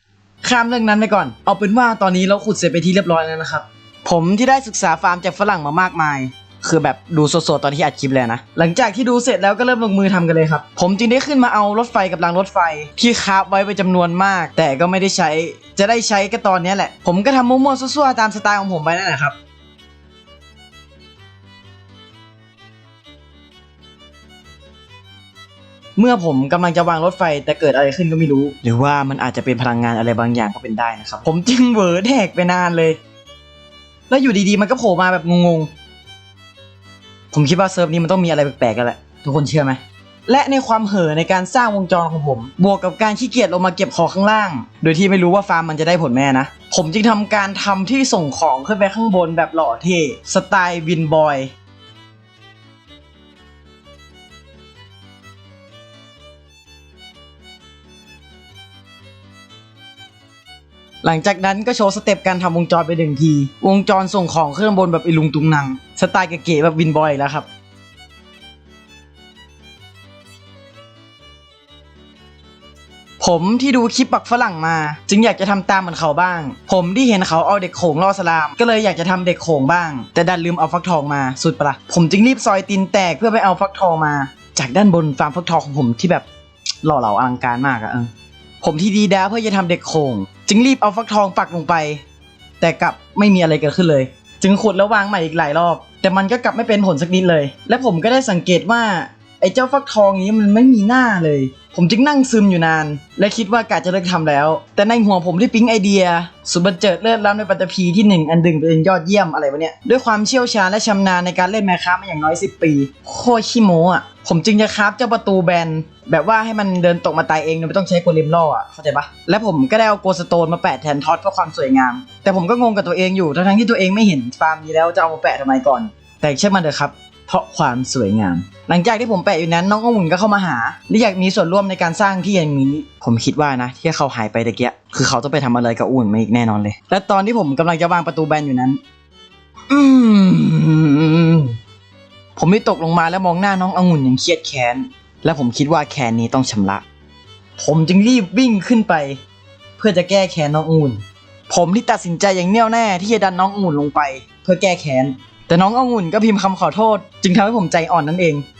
ข้ามเรื่องนั้นไปก่อน เอาเป็นว่าตอนนี้เราขุดเสร็จไปที่เรียบร้อยแล้วนะครับ ผมที่ได้ศึกษาฟาร์มจากฝรั่งมามากมาย คือแบบดูสดๆตอนที่อัดคลิปเลยนะ หลังจากที่ดูเสร็จแล้วก็เริ่มลงมือทำกันเลยครับ ผมจึงได้ขึ้นมาเอารถไฟกับรางรถไฟ ที่คาบไว้เป็นจำนวนมาก แต่ก็ไม่ได้ใช้ จะได้ใช้ก็ตอนเนี้ยแหละ ผมก็ทำมั่วๆซั่วๆตามสไตล์ของผมไปนั่นแหละครับ เมื่อผมกำลังจะวางรถไฟแต่เกิดอะไรขึ้นก็ไม่รู้ หรือว่ามันอาจจะเป็นพลังงานอะไรบางอย่างก็เป็นได้นะครับ ผมจึงเหวอแดกไปนานเลย แล้วอยู่ดีๆมันก็โผล่มาแบบงงๆ ผมคิดว่าเซิร์ฟนี้มันต้องมีอะไรแปลกๆกันแหละ ทุกคนเชื่อไหมและในความเห่อในการสร้างวงจรของผม บวกกับการขี้เกียจลงมาเก็บของข้างล่าง โดยที่ไม่รู้ว่าฟาร์มมันจะได้ผลแม่นะ ผมจึงทำการทำที่ส่งของขึ้นไปข้างบนแบบหล่อเท่สไตล์วินบอย หลังจากนั้นก็โชว์สเต็ปการทำวงจรไปหนึ่งที วงจรส่งของขึ้นข้างบนแบบอิลุงตุงนัง สไตล์เก๋ๆแบบวินบอยแล้วครับ ผมที่ดูคลิปปักฝรั่งมา จึงอยากจะทำตามเหมือนเขาบ้าง ผมที่เห็นเขาเอาเด็กโขงล่อสลาม ก็เลยอยากจะทำเด็กโขงบ้าง แต่ดันลืมเอาฟักทองมาสุดปะละผมจึงรีบซอยตีนแตกเพื่อไปเอาฟักทองมา จากด้านบนฟาร์มฟักทองของผมที่แบบหล่อเหลาอลังการมากอะเออผมที่ดีด้าเพื่อจะทำเด็กโขง จึงรีบเอาฟักทองปักลงไป แต่กลับไม่มีอะไรเกิดขึ้นเลย จึงขุดแล้ววางใหม่อีกหลายรอบ แต่มันก็กลับไม่เป็นผลสักนิดเลย และผมก็ได้สังเกตว่าไอ้เจ้าฟักทองนี้มันไม่มีหน้าเลย ผมจึงนั่งซึมอยู่นาน และคิดว่ากะจะเลิกทำแล้ว แต่ในหัวผมได้ปิ๊งไอเดีย สุบันเจิดเลิศล้ำในปัตตภีที่หนึ่งอันดึงเป็นยอดเยี่ยมอะไรวะเนี่ย ด้วยความเชี่ยวชาญและชำนาญในการเล่นแมคครามาอย่างน้อย 10 ปี โคตรขี้โมะ ผมจึงจะคราฟเจ้าประตูแบนแบบว่าให้มันเดินตกมาตายเองโดยไม่ต้องใช้โกเลมล่ออะเข้าใจปะและผมก็ได้เอาโกสโตนมาแปะแทนท็อตเพื่อความสวยงาม แต่ผมก็งงกับตัวเองอยู่ทั้งที่ตัวเองไม่เห็นฟาร์มนี้แล้วจะเอามาแปะทำไมก่อน แต่เชื่อมันเถอะครับเพราะความสวยงาม หลังจากที่ผมแปะอยู่นั้นน้ององุ่นก็เข้ามาหาและอยากมีส่วนร่วมในการสร้างที่อย่างนี้ ผมคิดว่านะที่เขาหายไปตะเกียคือเขาต้องไปทำอะไรกับอุ่นมาอีกแน่นอนเลย และตอนที่ผมกำลังจะวางประตูแบนอยู่นั้น อืม ผมได้ตกลงมาแล้วมองหน้าน้ององุ่นอย่างเครียดแค้น และผมคิดว่าแค้นนี้ต้องชำระ ผมจึงรีบวิ่งขึ้นไป เพื่อจะแก้แค้นน้ององุ่น ผมที่ตัดสินใจอย่างแน่วแน่ที่จะดันน้ององุ่นลงไป เพื่อแก้แค้น แต่น้ององุ่นก็พิมพ์คำขอโทษ จึงทำให้ผมใจอ่อนนั่นเอง